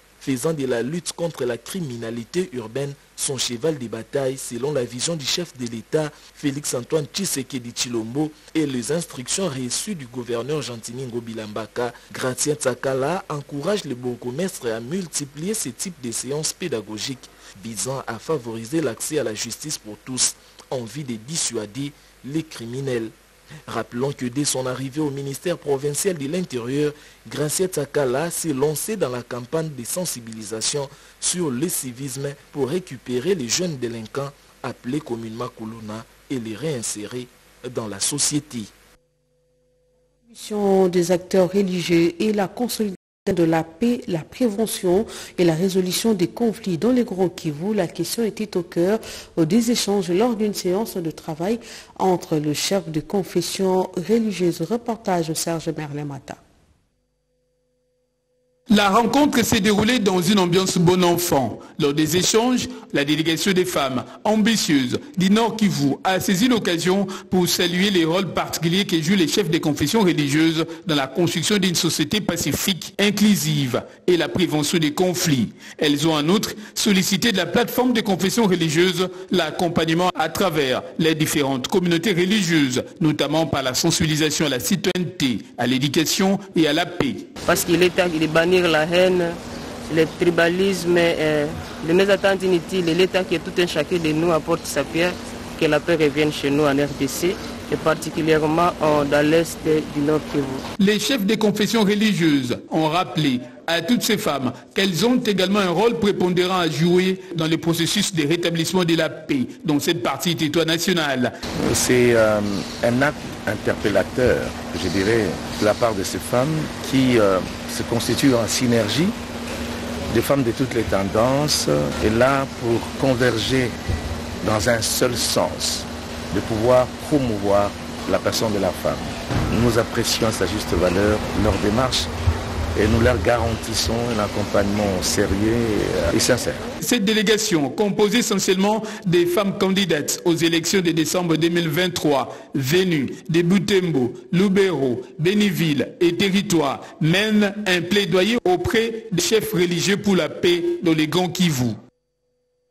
faisant de la lutte contre la criminalité urbaine son cheval de bataille selon la vision du chef de l'État Félix-Antoine Tshisekedi Chilombo et les instructions reçues du gouverneur Jantiningo Bilambaka. Gratien Tsakala encourage les bourgmestres à multiplier ce type de séances pédagogiques visant à favoriser l'accès à la justice pour tous en vue de dissuader les criminels. Rappelons que dès son arrivée au ministère provincial de l'Intérieur, Graciet Takala s'est lancé dans la campagne de sensibilisation sur le civisme pour récupérer les jeunes délinquants appelés communément Kuluna et les réinsérer dans la société. De la paix, la prévention et la résolution des conflits dans les Gros Kivu, la question était au cœur des échanges lors d'une séance de travail entre le chef de confession religieuse. Reportage Serge Merlemata. La rencontre s'est déroulée dans une ambiance bon enfant. Lors des échanges, la délégation des femmes ambitieuses du Nord Kivu a saisi l'occasion pour saluer les rôles particuliers que jouent les chefs des confessions religieuses dans la construction d'une société pacifique, inclusive et la prévention des conflits. Elles ont en outre sollicité de la plateforme des confessions religieuses l'accompagnement à travers les différentes communautés religieuses, notamment par la sensibilisation à la citoyenneté, à l'éducation et à la paix. Parce qu'il est de la haine, le tribalisme, les mésententes inutiles et l'État qui est tout un chacun de nous apporte sa pierre, que la paix revienne chez nous en RDC et particulièrement dans l'est du Nord Kivu. Les chefs des confessions religieuses ont rappelé à toutes ces femmes qu'elles ont également un rôle prépondérant à jouer dans le processus de rétablissement de la paix dans cette partie du territoire national. C'est un acte interpellateur, je dirais, de la part de ces femmes qui se constituent en synergie des femmes de toutes les tendances et là pour converger dans un seul sens, de pouvoir promouvoir la personne de la femme. Nous apprécions sa juste valeur leur démarche et nous leur garantissons un accompagnement sérieux et sincère. Cette délégation, composée essentiellement des femmes candidates aux élections de décembre 2023, venues de Butembo, Lubero, Béniville et territoire, mène un plaidoyer auprès des chefs religieux pour la paix dans les Grands Kivu.